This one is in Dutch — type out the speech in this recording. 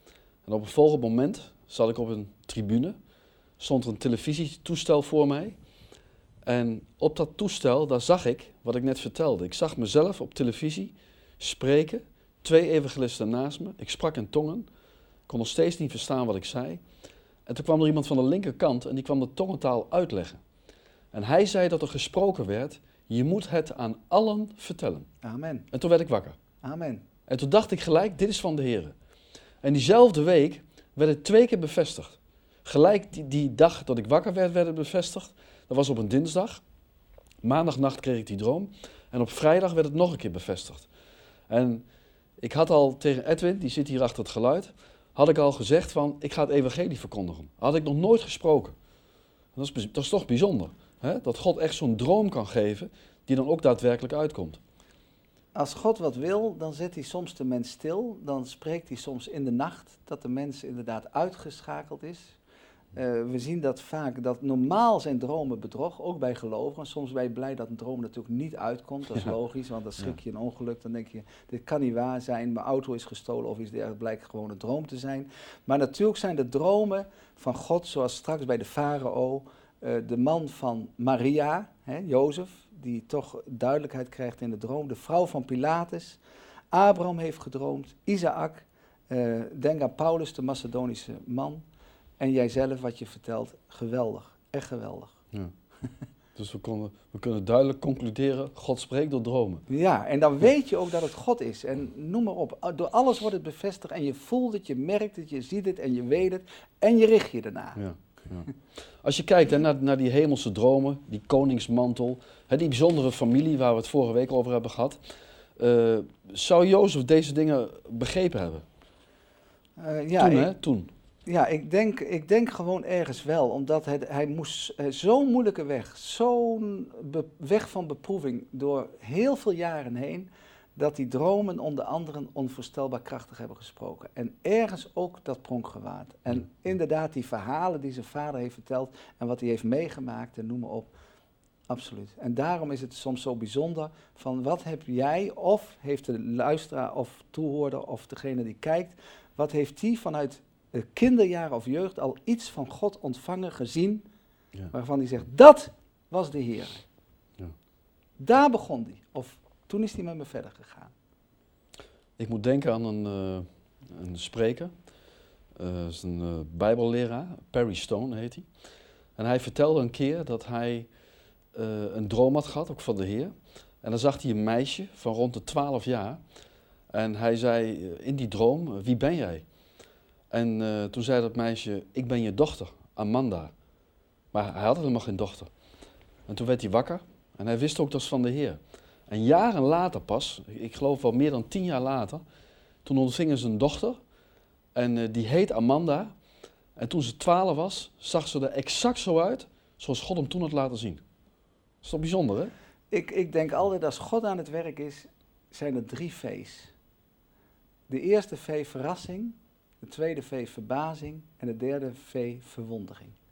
En op een volgend moment zat ik op een tribune, stond er een televisietoestel voor mij. En op dat toestel, daar zag ik wat ik net vertelde. Ik zag mezelf op televisie spreken, twee evangelisten naast me. Ik sprak in tongen, kon nog steeds niet verstaan wat ik zei. En toen kwam er iemand van de linkerkant en die kwam de tongentaal uitleggen. En hij zei dat er gesproken werd je moet het aan allen vertellen. Amen. En toen werd ik wakker. Amen. En toen dacht ik gelijk, dit is van de Heer. En diezelfde week werd het twee keer bevestigd. Gelijk die, die dag dat ik wakker werd, werd het bevestigd. Dat was op een dinsdag. Maandagnacht kreeg ik die droom. En op vrijdag werd het nog een keer bevestigd. En ik had al tegen Edwin, die zit hier achter het geluid, had ik al gezegd van, ik ga het evangelie verkondigen. Had ik nog nooit gesproken. Dat is, toch bijzonder. Hè? Dat God echt zo'n droom kan geven die dan ook daadwerkelijk uitkomt. Als God wat wil, dan zet hij soms de mens stil. Dan spreekt hij soms in de nacht dat de mens inderdaad uitgeschakeld is. Uh, we zien dat vaak, dat normaal zijn dromen bedrog, ook bij gelovigen. Soms ben je blij dat een droom natuurlijk niet uitkomt, dat is ja. logisch, want dan schrik je een ongeluk. Dan denk je, dit kan niet waar zijn, mijn auto is gestolen of iets dergelijks, blijkt gewoon een droom te zijn. Maar natuurlijk zijn de dromen van God, zoals straks bij de farao, uh, de man van Maria, hè, Jozef, die toch duidelijkheid krijgt in de droom. De vrouw van Pilatus. Abraham heeft gedroomd. Isaac. Uh, denk aan Paulus, de Macedonische man. En jijzelf, wat je vertelt. Geweldig. Echt geweldig. Ja. Dus we, konden, we kunnen duidelijk concluderen, God spreekt door dromen. Ja, en dan weet je ook dat het God is. En noem maar op, door alles wordt het bevestigd en je voelt het, je merkt het, je ziet het en je weet het. En je richt je ernaar. Ja. Ja. Als je kijkt hè, naar, naar die hemelse dromen, die koningsmantel, hè, die bijzondere familie waar we het vorige week over hebben gehad. Uh, zou Jozef deze dingen begrepen hebben? Uh, ja, toen, hè? Toen. Ja, ik denk, ik denk gewoon ergens wel. Omdat hij, hij moest uh, zo'n moeilijke weg, zo'n weg van beproeving door heel veel jaren heen dat die dromen onder anderen onvoorstelbaar krachtig hebben gesproken. En ergens ook dat pronkgewaad. En inderdaad die verhalen die zijn vader heeft verteld en wat hij heeft meegemaakt en noem maar op. Absoluut. En daarom is het soms zo bijzonder van wat heb jij of heeft de luisteraar of toehoorder of degene die kijkt, wat heeft die vanuit kinderjaren of jeugd al iets van God ontvangen, gezien, ja. waarvan hij zegt, dat was de Heer. Ja. Daar begon hij. Of toen is hij met me verder gegaan. Ik moet denken aan een, uh, een spreker. Uh, is een uh, bijbelleraar, Perry Stone heet hij. En hij vertelde een keer dat hij een droom had gehad, ook van de Heer. En dan zag hij een meisje van rond de 12 jaar. En hij zei in die droom, wie ben jij? En toen zei dat meisje, ik ben je dochter, Amanda. Maar hij had helemaal geen dochter. En toen werd hij wakker en hij wist ook dat is van de Heer. En jaren later pas, ik geloof wel meer dan tien jaar later, toen ontvingen ze een dochter. En uh, die heet Amanda. En toen ze twaalf was, zag ze er exact zo uit zoals God hem toen had laten zien. Dat is toch bijzonder, hè? Ik, ik denk altijd, als God aan het werk is, zijn er drie V's. De eerste V verrassing, de tweede V verbazing en de derde V verwondering.